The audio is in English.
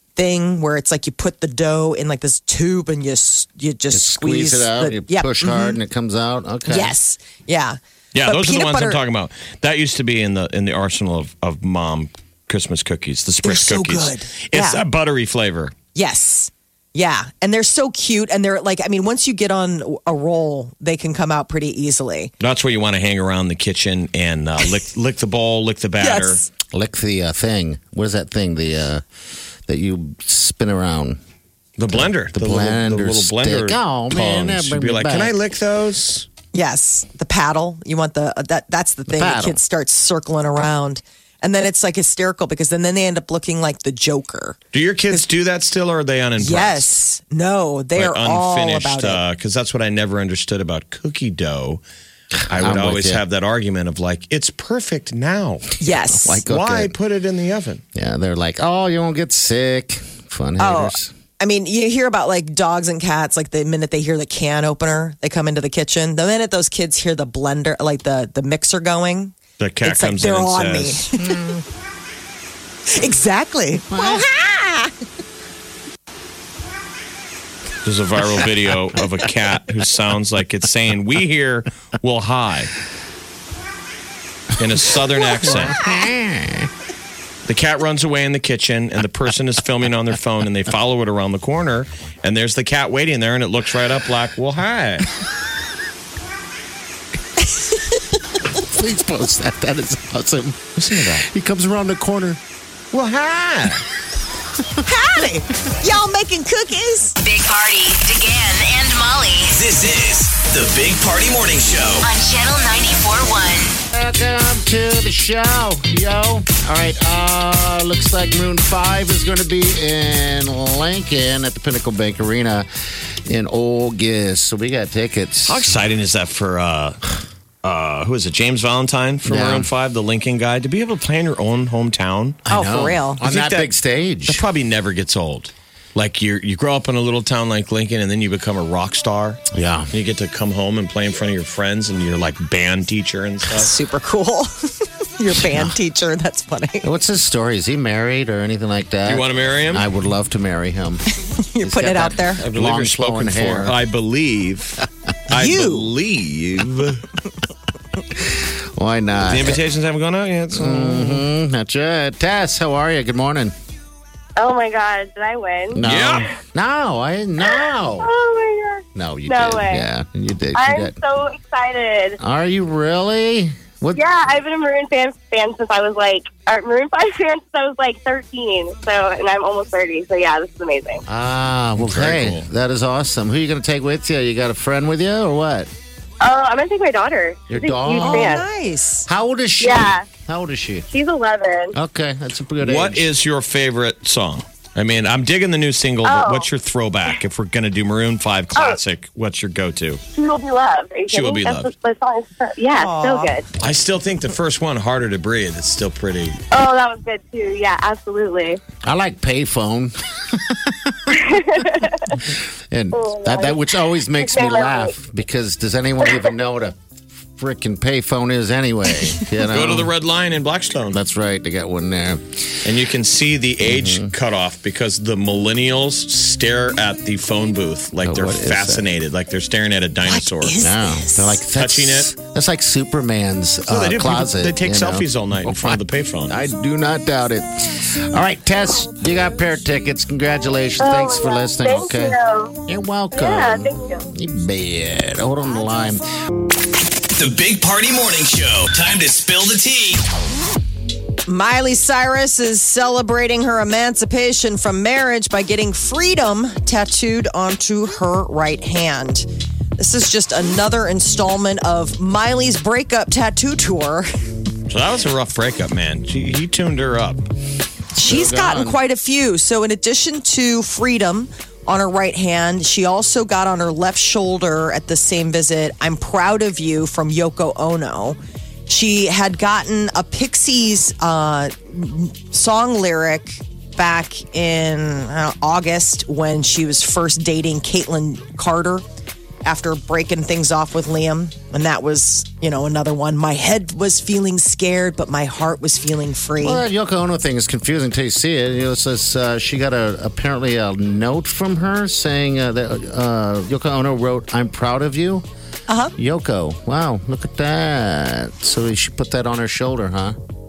thing where it's like you put the dough in like this tube and you s- you just Squeeze it out, the- you yep, push mhm. hard, and it comes out. Okay. Yes, yeah, Yeah, But those are the peanut ones butter- I'm talking about. That used to be in the in the arsenal of, of mom Christmas cookies, the Spritz so cookies. good. It's Yeah. a buttery flavor. Yes. Yeah. And they're so cute. And they're like, I mean, once you get on a roll, they can come out pretty easily. That's where you want to hang around the kitchen and uh, lick lick the bowl, lick the batter. Yes. Lick the uh, thing. What is that thing? The uh, that you spin around. The blender, the, little- blender the little blender. stick. Oh, man, that tongs. You'd bring be me like, can I back." lick those? Yes. The paddle. You want the, that, that's the thing. The, paddle. kid starts circling around. And then it's like hysterical because then, then they end up looking like the Joker. Do your kids do that still, or are they unimpressed? Yes. No, they are like all about unfinished uh, it. because that's what I never understood about cookie dough. I would with always you. have that argument of like, it's perfect now. Oh yes. Like cook Why it. put it in the oven? Yeah, they're like, oh, you won't get sick. Fun Oh, haters. I mean, you hear about like dogs and cats, like the minute they hear the can opener, they come into the kitchen. The minute those kids hear the blender, like the, the mixer going, The cat it's like comes they're in and on says, me. exactly. Well, hi. "There's a viral video of a cat who sounds like it's saying, "We here will hi." In a southern accent. The cat runs away in the kitchen, and the person is filming on their phone, and they follow it around the corner, and there's the cat waiting there, and it looks right up like, "Well, hi." Please post that. That is awesome. Listen to that. He comes around the corner. Well, hi. Howdy. Y'all making cookies? Big Party, DeGan and Molly This is the Big Party Morning Show. on Channel 94.1. Welcome to the show, yo. All right, uh, looks like Maroon 5 is going to be in Lincoln at the Pinnacle Bank Arena in August. So we got tickets. How exciting is that for uh, uh, who is it? James Valentine from Yeah. Maroon Five, the Lincoln guy, to be able to play in your own hometown. Oh, for real. On that, that- big That stage. probably never gets old. Like you, you grow up in a little town like Lincoln, and then you become a rock star. Yeah. And you get to come home and play in front of your friends, and you're like band teacher and stuff. Super cool. Your band teacher. That's funny. What's his story? Is he married or anything like that? You wanna marry him? I would love to marry him. You're putting it out there. I believe Long you're spoken flowing hair. for. I believe. I You. believe. the Why not? invitations haven't gone out yet. So. Mm, Not yet. Tess, how are you? Good morning. Oh my god, did I win? No. Yeah. No, I no. Oh my No, you No did. way. Yeah, you did. You god. I'm did. so excited. Are you really? What? Yeah, I've been a Maroon fan, fan since I was like, or Maroon 5 fan since I was like 13. So, and I'm almost 30. So, yeah, this is amazing. Ah, well, Very hey, cool. that is awesome. Who are you going to take with you? You got a friend with you or what? Oh, I'm going to take my daughter. Your She's a huge dog? Oh, fan. nice. How old is she? Yeah. How old is she? She's 11. Okay, that's a good age. What is your favorite song? I mean, I'm digging the new single, but Oh. what's your throwback? If we're going to do Maroon 5 classic, what's your go to? She will be loved. Are you She will be kidding? That's loved. what The song is, yeah, so good. I still think the first one, Harder to Breathe, it's still pretty. Oh, that was good too. Yeah, absolutely. I like payphone. and that, that which always makes me They love laugh because does anyone even know what a freaking payphone is anyway? You know? Go to the Red Lion in Blackstone, That's right. They got one there. and you can see the age Mm-hmm. cutoff because the millennials stare at the phone booth like Oh, they're what is that? fascinated, like they're staring at a dinosaur. is No, Oh, they're like that's, Touching it. That's like Superman's No, uh, they do. People- closet. they take you know? selfies all night in front of the payphone. I do not doubt it. All right, Tess, you got a pair of tickets. Congratulations. Oh Thanks my for God. listening. Thank okay. you. You're welcome. Yeah, thank you. You bet. Hold on the line. The Big Party Morning Show. Time to spill the tea. Miley Cyrus is celebrating her emancipation from marriage by getting freedom tattooed onto her right hand. This is just another installment of Miley's breakup tattoo tour. So that was a rough breakup, man. She, he tuned her up. She's gotten gone. quite a few. So, in addition to freedom on her right hand, she also got on her left shoulder at the same visit, I'm proud of you from Yoko Ono. She had gotten a Pixies uh, song lyric back uh, in I don't know, August when she was first dating Caitlyn Carter. after breaking things off with Liam. And that was, you know, another one. My head was feeling scared, but my heart was feeling free. Well, that Yoko Ono thing is confusing until you see it. You know, it says uh, she got a apparently a note from her saying uh, that uh, Yoko Ono wrote, "I'm proud of you." Uh-huh. Yoko, wow, look at that. So she put that on her shoulder, huh?